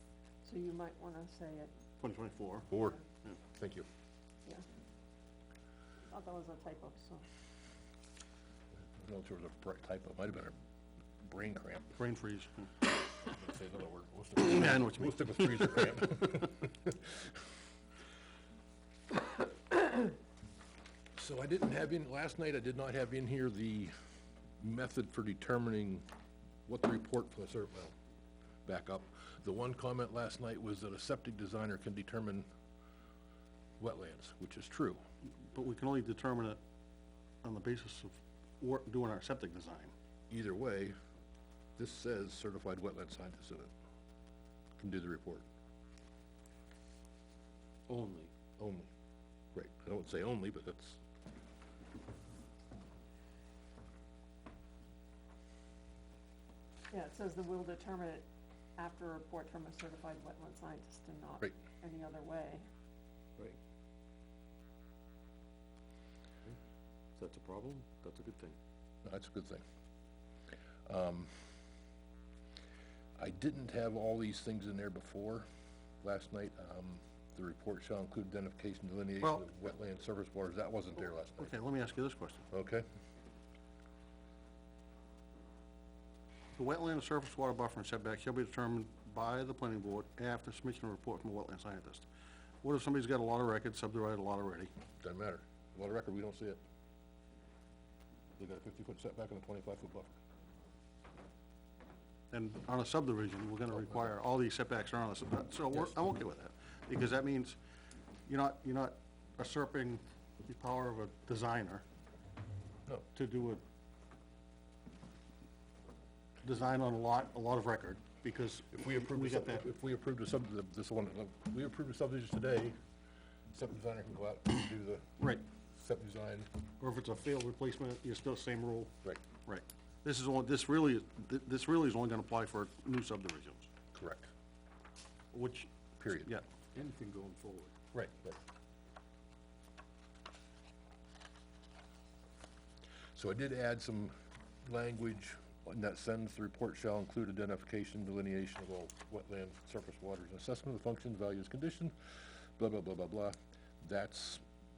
so you might wanna say it, Twenty twenty-four. four, thank you. yeah. Oh, That was a typo, so, I don't know if there was a br- typo, might have been a brain cramp, Brain freeze. Hmm. Let's say another word. We'll stick with- Yeah, I know what you We'll stick with freezer cramp. So I didn't have in, last night I did not have in here the method for determining what the report for the cert, well, back up. The one comment last night was that a septic designer can determine wetlands, which is true. But we can only determine it on the basis of wor- doing our septic design. Either way, this says certified wetland scientist in it, can do the report. Only. Only. Right, I don't say only, but that's, yeah, it says that we'll determine it after a report from a certified wetland scientist and not Right. any other way. Right. If that's a problem, that's a good thing. no, that's a good thing. Um, I didn't have all these things in there before, last night, um, the report shall include identification, delineation Well- of wetland surface waters, that wasn't there last night, Okay, let me ask you this question. okay? The wetland and surface water buffer and setback shall be determined by the planning board after submission of report from a wetland scientist. What if somebody's got a lot of records, subdivided a lot already? Doesn't matter, well, the record, we don't see it. They got a fifty-foot setback and a twenty-five-foot buffer. And on a subdivision, we're gonna require, all these setbacks are on us, so we're, I'm okay with that. Because that means you're not, you're not usurping the power of a designer No. to do a design on a lot, a lot of record, because If we approve, we the got sub- that. if we approve the sub, the- this one, uh, we approve the subdivision today, septic designer can go out and do the. Right. Septic design, Or if it's a failed replacement, you're still same rule. right, Right. This is only, this really, th- this really is only gonna apply for new subdivisions, correct, which, period. yeah. Anything going forward. Right, right. So I did add some language in that sentence, the report shall include identification, delineation of all wetland, surface waters, and assessment of the functions, values, condition, blah, blah, blah, blah, blah. That's